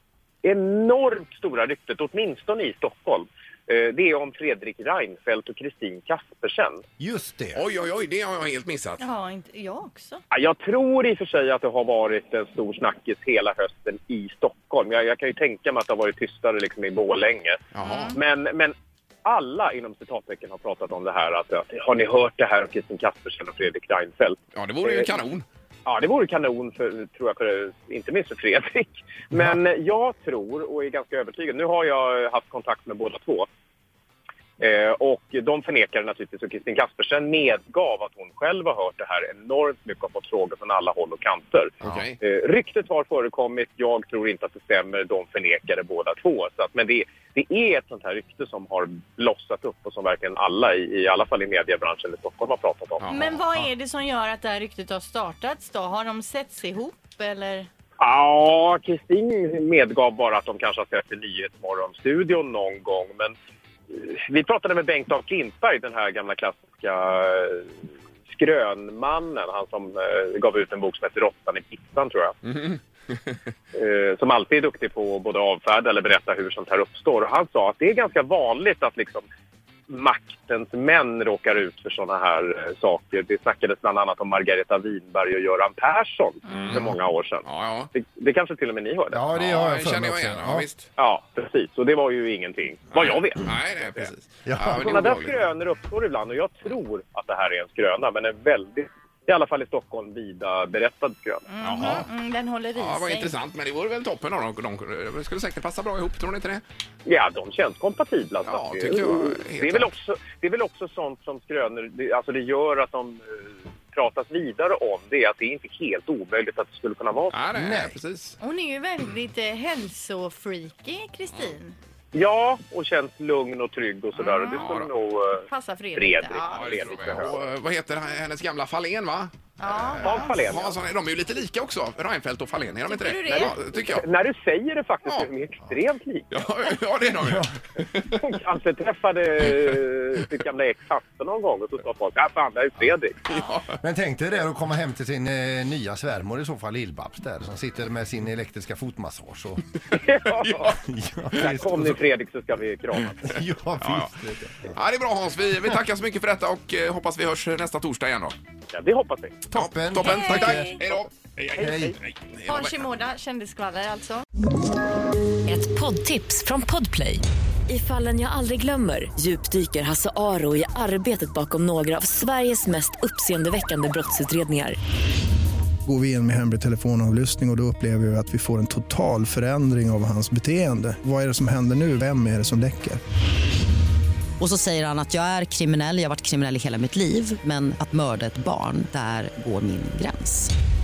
enormt stora ryktet, åtminstone i Stockholm. Eh, det är om Fredrik Reinfeldt och Kristin Kaspersen. Just det. Oj, oj, oj, det har jag helt missat. Ja, inte, jag också. Ja, Jag tror i och för sig att det har varit en stor snackis hela hösten i Stockholm. Jag, jag kan ju tänka mig att det har varit tystare liksom i Borlänge. Jaha. Men, men alla inom citattecken har pratat om det här. Att, att, har ni hört det här om Kristin Kaspersen och Fredrik Reinfeldt? Ja, det vore ju Eh, kanon. Ja, det vore kanon, för, tror jag, för, inte minst för Fredrik. Men jag tror, och är ganska övertygad, nu har jag haft kontakt med båda två. Eh, och de förnekar naturligtvis, och Kristin Kaspersen medgav att hon själv har hört det här enormt mycket och fått frågor från alla håll och kanter. Okej. Eh, ryktet har förekommit, jag tror inte att det stämmer, de förnekar det båda två. Så att, men det, det är ett sånt här rykte som har blossat upp och som verkligen alla, i, i alla fall i mediebranschen i Stockholm, har pratat om. Ja. Men vad är det som gör att det här ryktet har startats då? Har de setts ihop eller? Ja, Kristin medgav bara att de kanske har sett i Nyhetsmorgonstudion någon gång. Men eh, vi pratade med Bengt af Klintberg, den här gamla klassiska eh, skrönmannen. Han som eh, gav ut en bok som heter Råttan i pizzan, tror jag. Eh, som alltid är duktig på att både avfärda eller berätta hur sånt här uppstår. Och han sa att det är ganska vanligt att liksom maktens män råkar ut för såna här eh, saker. Det snackades bland annat om Margareta Winberg och Göran Persson för många år sedan. Ja, ja. Det, det kanske till och med ni hörde? Ja, det har jag det för känner mig jag också. igen. Ja, Ja. visst. Ja, precis. Och det var ju ingenting, vad jag vet. Nej, nej, precis. Ja. men det Sådana där är olagligt. skrönor uppstår ibland och jag tror att det här är en skröna, men en väldigt, i alla fall i Stockholm, vida berättad skröna. Jaha. Mm, den håller i Ja, vad sig. intressant. Men det vore väl toppen av dem. De, de skulle säkert passa bra ihop, tror ni inte det? Ja, de känns kompatibla. Ja, så att det- tycker jag, helt det, är väl klart. också, det är väl också sånt som skrönor, det, alltså det gör att de eh, pratas vidare om det, att det är inte helt omöjligt att det skulle kunna vara så. Ja, nej, Nej. precis. Hon är ju väldigt eh, hälsofreaky, Kristin. Ja, och känns lugn och trygg och sådär. Och det Mm. Ja, skulle då. nog... eh, Passar Fredrik. Fredrik. Ja. Ja, det Fredrik tror jag. behöver. Och, eh, vad heter han- hennes gamla Fahlén, va? Hans Fahlén. ja. Hansson, de är ju lite lika också, Reinfeldt och Fahlén. Är de inte Tycker det? du det? Ja, tycker jag. När du säger det faktiskt, Ja. är de extremt lika. Ja, ja det är de ju. Kanske träffade eh, sitt gamla ex Hasse någon gång och så sa folk ja fan, det här är Fredrik. Men tänk dig det att komma hem till sin eh, nya svärmor i så fall, Lill-Babs där, som sitter med sin elektriska fotmassage. Och... Ja. ja, Här visst. kom nu Fredrik så ska vi kramas. Ja, visst. Ja, det är bra Hans. Vi, vi tackar så mycket för detta och eh, hoppas vi hörs nästa torsdag igen då. Ja, det hoppas vi. Toppen. Toppen. Hej. Tack, tack. Hej då. Hej, hej. Hej. Hej. Hej. Har Shimoda, kändisskvaller alltså. Ett poddtips från Podplay. I fallen jag aldrig glömmer djupdyker Hasse Aro i arbetet bakom några av Sveriges mest uppseendeväckande brottsutredningar. går vi in med hemlig telefonavlyssning och, och då upplever vi att vi får en total förändring av hans beteende. Vad är det som händer nu? Vem är det som läcker? Och så säger han att jag är kriminell, jag har varit kriminell i hela mitt liv men att mörda ett barn, där går min gräns.